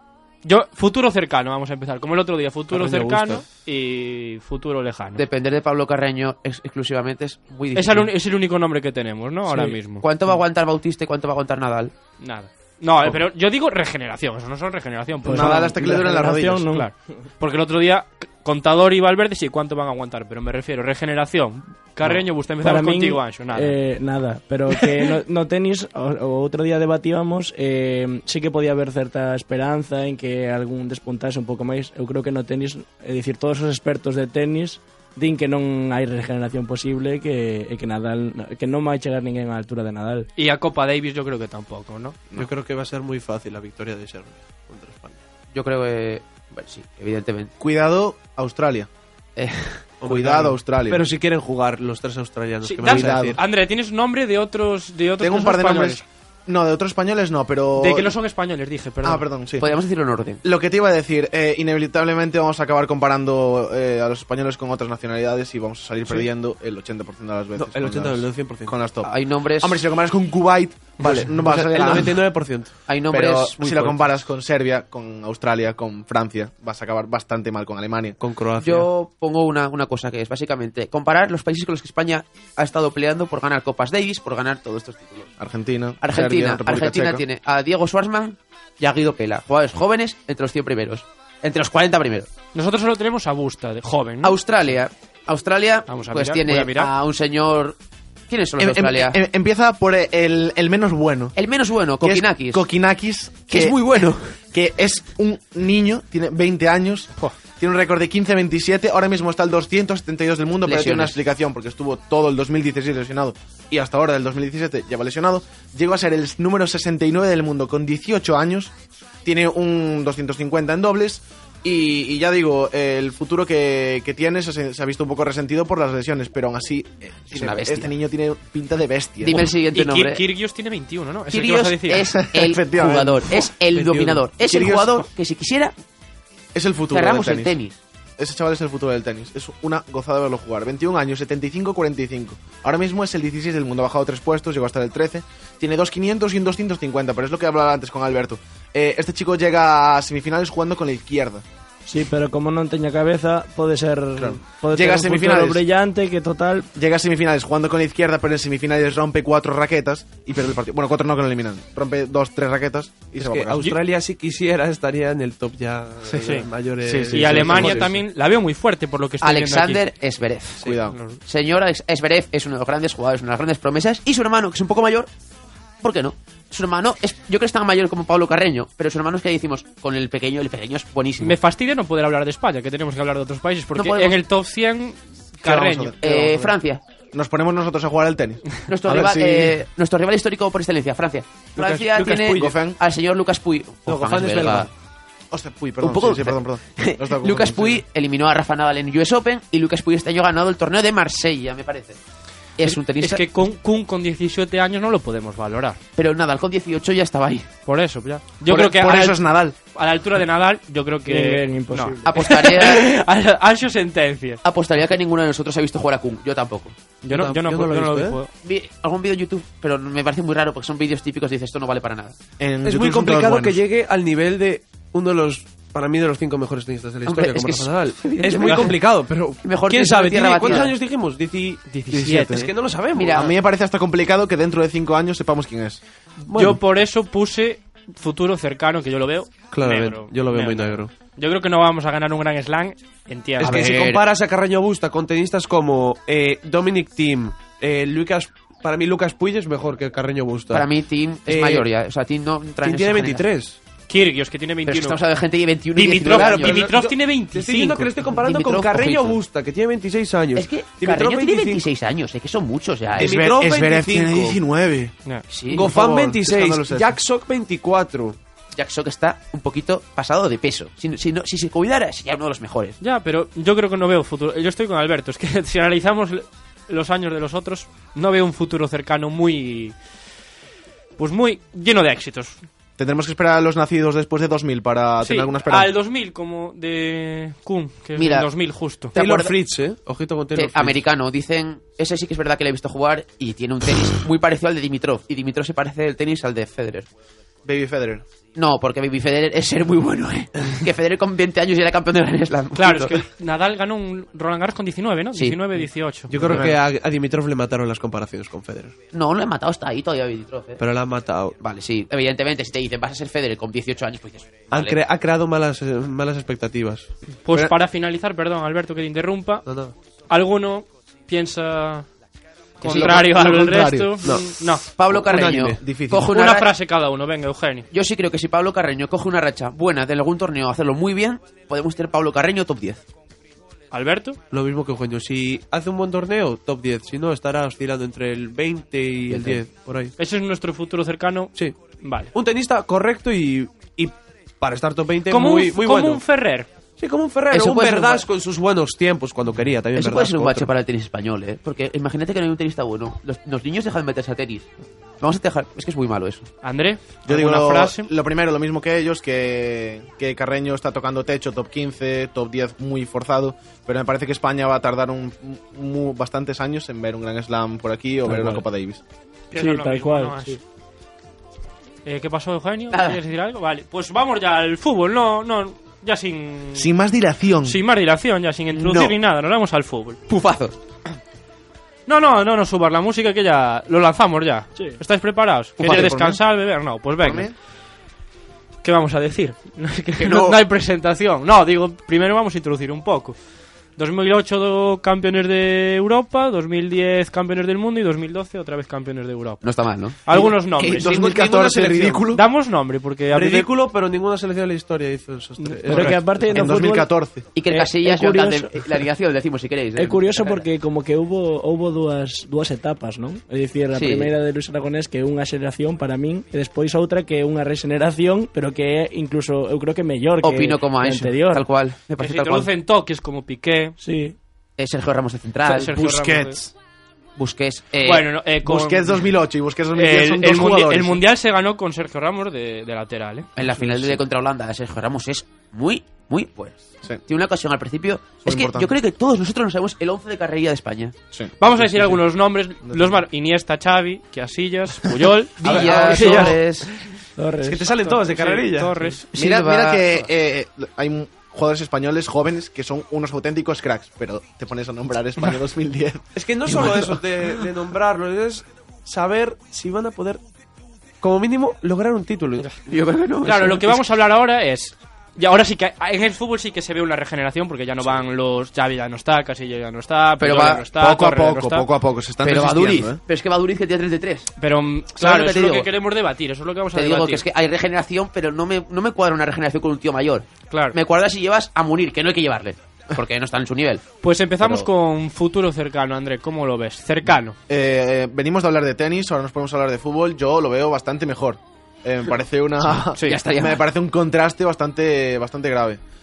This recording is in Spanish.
Yo, futuro cercano, vamos a empezar. Como el otro día, futuro Carreño cercano gusta. y futuro lejano. Depender de Pablo Carreño ex- exclusivamente es muy Es difícil. el, un- es el único nombre que tenemos, ¿no? Ahora Sí. mismo. ¿Cuánto va a aguantar Bautista y cuánto va a aguantar Nadal? Nada. No, eh, pero yo digo regeneración, eso no son regeneración. Pues porque- Nadal hasta que le duelen las regeneración, rodillas. claro. Porque el otro día, C- Contador y Valverde, sí, ¿cuánto van a aguantar? Pero me refiero, regeneración. Carreño, usted empezamos Para min, contigo, Ancho, nada. eh, nada, pero que no, no tenis, o, o outro día debatíamos, eh, sí que podía haber certa esperanza en que algún despuntase un pouco máis. Eu creo que no tenis, é dicir, todos os expertos de tenis din que non hai regeneración posible que, e que Nadal que non vai chegar ninguén á altura de Nadal. Y a Copa Davis yo creo que tampoco, ¿no? Yo creo que va a ser muy fácil la victoria de Serbia contra España. Yo creo que... Bueno, sí, evidentemente. Cuidado, Australia. Cuidado, Australia. Eh, Ah, Pero si quieren jugar los tres australianos, Sí, que me dame- vais a decir. André, tienes nombre de otros de otros Tengo un que son par de españoles. nombres. No, de otros españoles no, pero. De que no son españoles, dije, perdón. Ah, perdón, sí. Podríamos decirlo en orden. Lo que te iba a decir, eh, inevitablemente vamos a acabar comparando eh, a los españoles con otras nacionalidades y vamos a salir Sí. perdiendo el 80% de las veces. No, el con 80, las- el 100%. Con las top. Hay nombres... Hombre, si lo comparas con Kuwait, vale, no vas a El llegar. 99%. Hay Pero si lo comparas con Serbia, con Australia, con Francia, vas a acabar bastante mal con Alemania. Con Croacia. Yo pongo una, una cosa que es básicamente comparar los países con los que España ha estado peleando por ganar Copas Davis, por ganar todos estos títulos. Argentina, Serbia, Argentina, República Argentina Checa. tiene a Diego Schwarzman y a Guido Pela, jugadores jóvenes entre los 100 primeros, entre los 40 primeros. Nosotros solo tenemos a Busta, de joven. Mm. Ah, Australia, Australia a pues mirar, voy a tiene mirar. a, un señor ¿Quiénes son los Em- de em- Australia? em- empieza por el, el menos bueno. El menos bueno, Que es Kokinakis. Kokinakis. Que es muy bueno. Que es un niño, tiene 20 años, tiene un récord de 15-27, ahora mismo está el 272 del mundo, pero tiene una Lesiones. explicación porque estuvo todo el 2016 lesionado y hasta ahora del 2017 ya va lesionado. Llegó a ser el número 69 del mundo con 18 años, tiene un 250 en dobles. Y, y ya digo, eh, el futuro que, que tiene se, se ha visto un poco resentido por las lesiones, pero aún así, eh, Es una bestia. este niño tiene pinta de bestia. Dime el siguiente y Kir- nombre. Kyrgios tiene 21, ¿no? Es el que Kyrgios vas a decir. es el jugador, es el dominador, es el Kyrgios- jugador que si quisiera Es el futuro Cerramos del el tenis. Ese chaval es el futuro del tenis. Es una gozada verlo jugar. 21 años, 75-45. Ahora mismo es el 16 del mundo. Ha bajado tres puestos, llegó hasta el 13. Tiene 2.500 y un 250, pero es lo que hablaba antes con Alberto. Eh, este chico llega a semifinales jugando con la izquierda. Sí, pero como non teña cabeza, pode ser pode Llega a ter un futuro semifinales. brillante que total Llega a semifinales jugando con la izquierda, pero en semifinales rompe cuatro raquetas y pierde el partido. Bueno, cuatro no que lo eliminan. Rompe dos, tres raquetas y Es se va que para casa. Australia, si quisiera, estaría en el top ya Sí, de sí. los mayores. Sí, sí, y Alemania también la veo muy fuerte por lo que estoy Alexander viendo aquí. Esberev. Cuidado. Señor Alex- Esberev es uno de los grandes jugadores, una de las grandes promesas. Y su hermano, que es un poco mayor, ¿por qué no? Su hermano, es, yo creo que es tan mayor como Pablo Carreño, pero su hermano es que decimos, con el pequeño, el pequeño es buenísimo. Me fastidia no poder hablar de España, que tenemos que hablar de otros países, porque podemos. en el top 100, ¿Qué vamos a Carreño. hacer? ¿Qué vamos a hacer? Eh, Francia. Nos ponemos nosotros a jugar al tenis. Nuestro, A ver rival, si- eh, nuestro rival histórico por excelencia, Francia. Lucas- Francia Lucas tiene Puig. al señor Lucas Puy. Gofán es belga. Hostia, Puy, perdón. Un poco- sí, sí, perdón, perdón. Lo estaba confundiendo, Lucas sí. Puy eliminó a Rafa Nadal en US Open y Lucas Puy este año ha ganado el torneo de Marsella, me parece. Es un tenista, Es que con Kun con 17 años no lo podemos valorar. pero Nadal con 18 ya estaba ahí. Por eso, ya. Yo Por- creo que por a- eso es Nadal. A la altura de Nadal, yo creo que. Bien, imposible. no. Apostaría- Al- Ancho sentencia. Apostaría que ninguno de nosotros ha visto jugar a Kun. Yo tampoco. Yo no- yo no- Yo no lo he yo no lo visto, juego. ¿eh? Vi algún vídeo en YouTube, pero me parece muy raro porque son vídeos típicos y dices, esto no vale para nada. Es muy complicado que llegue al nivel de uno de los. Para mí, de los cinco mejores tenistas de la Hombre, historia, es como Rafa que es- Nadal. Es muy evidentemente. complicado, pero. Mejor ¿Quién tenis de sabe? tierra Tiene- ¿Cuántos batida. años dijimos? Dieci- 17. Es que no lo sabemos. A mí me parece hasta complicado que dentro de 5 años sepamos quién es. Yo por eso puse futuro cercano, que yo lo veo. Claramente, negro, yo lo veo muy negro. Yo creo que no vamos a ganar un gran slam en tierra. Es que si comparas a Carreño Busta con tenistas como eh, Dominic Thiem, eh, Lucas, para mí Lucas Puig es mejor que Carreño Busta. Para mí, Tim es Eh, mayor ya. O sea, Tim no entra en Thiem tiene esa 23. Kyrgios, que tiene Pero es 21. que estamos hablando de gente de 21 y Dimitrov, 19 años. Dimitrov Yo- tiene Te estoy diciendo 25. que lo estoy comparando con Dimitrov, Carreño ojito. Busta, que tiene 26 años. Es que Dimitrov Carreño 25. tiene 26 años, es que son muchos ya. ¿eh? Dimitrov Zverev tiene 25. 19. Sí, por Gofán favor, 26, escándalos Jack Sock 24. Jack Sock está un poquito pasado de peso. Si, si no- si se cuidara, sería uno de los mejores. Ya, pero yo creo que no veo futuro. Yo estoy con Alberto. Es que si analizamos l- los años de los otros, no veo un futuro cercano muy. Pues muy lleno de éxitos. Tendremos que esperar a los nacidos después de 2000 para Sí, tener alguna esperanza. al 2000, como de Kun, que es Mira, el 2000 justo. ¿te acuerdas- ¿eh? Ojito con Te- Este americano, dicen, ese sí que es verdad que le he visto jugar y tiene un tenis muy parecido al de Dimitrov. Y Dimitrov se parece el tenis al de Federer. Baby Federer. No, porque Baby Federer es ser muy bueno, ¿eh? que Federer con 20 años ya era campeón de Grand Slam. Claro, es que Nadal ganó un Roland Garros con 19, ¿no? Sí. 19, 18. Yo creo que a, a Dimitrov le mataron las comparaciones con Federer. No, lo he matado, está ahí todavía Dimitrov. ¿eh? Pero la han matado. Vale, sí. Evidentemente, si te dicen vas a ser Federer con 18 años, pues dices... Han vale. cre- ha creado malas, eh, malas expectativas. Pues Pero- para finalizar, perdón, Alberto, que te interrumpa. ¿Alguno piensa Que sí, contrario lo al contrario. resto? Mm, No. Pablo Carreño. Unánime, difícil. Coge Coge una, una ra- frase cada uno, venga, Eugenio. Yo sí creo que si Pablo Carreño coge una racha buena de algún torneo, hacerlo muy bien, podemos tener Pablo Carreño top 10. ¿Alberto? Lo mismo que Eugenio. Si hace un buen torneo, top 10. Si no, estará oscilando entre el 20 y el 10, por ahí. ¿Ese es nuestro futuro cercano? Sí. Vale. Un tenista correcto y, y para estar top 20 Este Como muy, un- muy como bueno. un Ferrer. Sí, como un Ferrer. Eso un puede ser un Verdasco con sus buenos tiempos cuando quería también. Eso puede Verdasco, ser un bache otro. para el tenis español, ¿eh? Porque imagínate que no hay un tenista bueno. Los, los niños dejan de meterse a tenis. Vamos a dejar... Es que es muy malo eso. André, Yo digo ¿alguna lo, frase? lo primero, lo mismo que ellos, que, que Carreño está tocando techo, top 15, top 10 muy forzado, pero me parece que España va a tardar un, mu- bastantes años en ver un Gran Slam por aquí o Tal ver una cual. Copa Davis. Pienso lo mismo, no más. Eh, ¿Qué pasó, Eugenio? Nada. ¿Quieres decir algo? Vale, pues vamos ya al fútbol, no, no, ya sin... Sin más dilación. Sin más dilación, ya sin introducir No. ni nada, nos vamos al fútbol. Pufazos. No, no, no, no subas la música que ya lo lanzamos ya. ¿Estáis preparados? Pufazos ¿Queréis por descansar, beber? No, pues venga. ¿Qué vamos a decir? Es que no, no. no hay presentación. No, digo, primero vamos a introducir un poco. 2008 do- campeones de Europa, 2010 campeones del mundo y 2012 otra vez campeones de Europa. No está mal, ¿no? Algunos Que nombres. 2014 Ninguna selección. ridículo. Damos nombre porque a veces- Ridículo, pero ninguna selección de la historia hizo esos tres. Pero que aparte en el fútbol- Y que el Eh, Casillas é yo tal de- curioso. la ligación, decimos si queréis. ¿eh? É curioso porque como que hubo houbo dúas dúas etapas, non? É dicir, a Sí. primeira de Luis Aragonés que é unha xeración para min e despois outra que é unha rexeneración, pero que é incluso eu creo que mellor que Opino como a Anxo, anterior. tal cual. Me que se introducen toques como Piqué. Sí. Eh, Sergio Ramos de central. Sergio Busquets. Busquets. eh, bueno, no, eh, con- Busquets 2008 y Busquets 2010 son El, dos el mundi- jugadores. el mundial se ganó con Sergio Ramos de, de lateral. ¿eh? En la Sí, final sí. de contra Holanda, Sergio Ramos es muy, muy bueno. Tiene una ocasión al principio. es que importante. yo creo que todos nosotros no sabemos el 11 de carrerilla de España. Vamos a decir algunos nombres. Los más Iniesta, Xavi, Casillas, Puyol, Villas, ah, Torres. Torres. Es que te salen todos de Sí, carrerilla. Torres. Mira, mira que eh, hay m- jugadores españoles jóvenes que son unos auténticos cracks, pero te pones a nombrar España 2010. Es que no solo eso de, de nombrarlo, es saber si van a poder, como mínimo, lograr un título. Yo creo que no. Pues Claro, lo que vamos a hablar ahora es. Y ahora sí que en el fútbol sí que se ve una regeneración porque ya no van los. Xavi ya no está, Casillas ya no está, Pero Puyol va ya no está, poco a Torres ya no poco, está. poco a poco, se están Pero resistiendo, Baduriz. ¿eh? Pero es que Baduriz que tiene 33. Pero, mm, ¿Sabes claro, lo que eso te es lo digo? que queremos debatir, eso es lo que vamos a Te digo debatir. que es que hay regeneración, pero no me, no me cuadra una regeneración con un tío mayor. Claro. Me cuadra si llevas a Munir, que no hay que llevarle. Porque no está en su nivel. Pues empezamos con futuro cercano, André, ¿cómo lo ves? Cercano. Eh, eh, venimos de hablar de tenis, ahora nos podemos hablar de fútbol. Yo lo veo bastante mejor. Eh, me parece una. Sí, ya está, ya. Me parece un contraste bastante, bastante grave.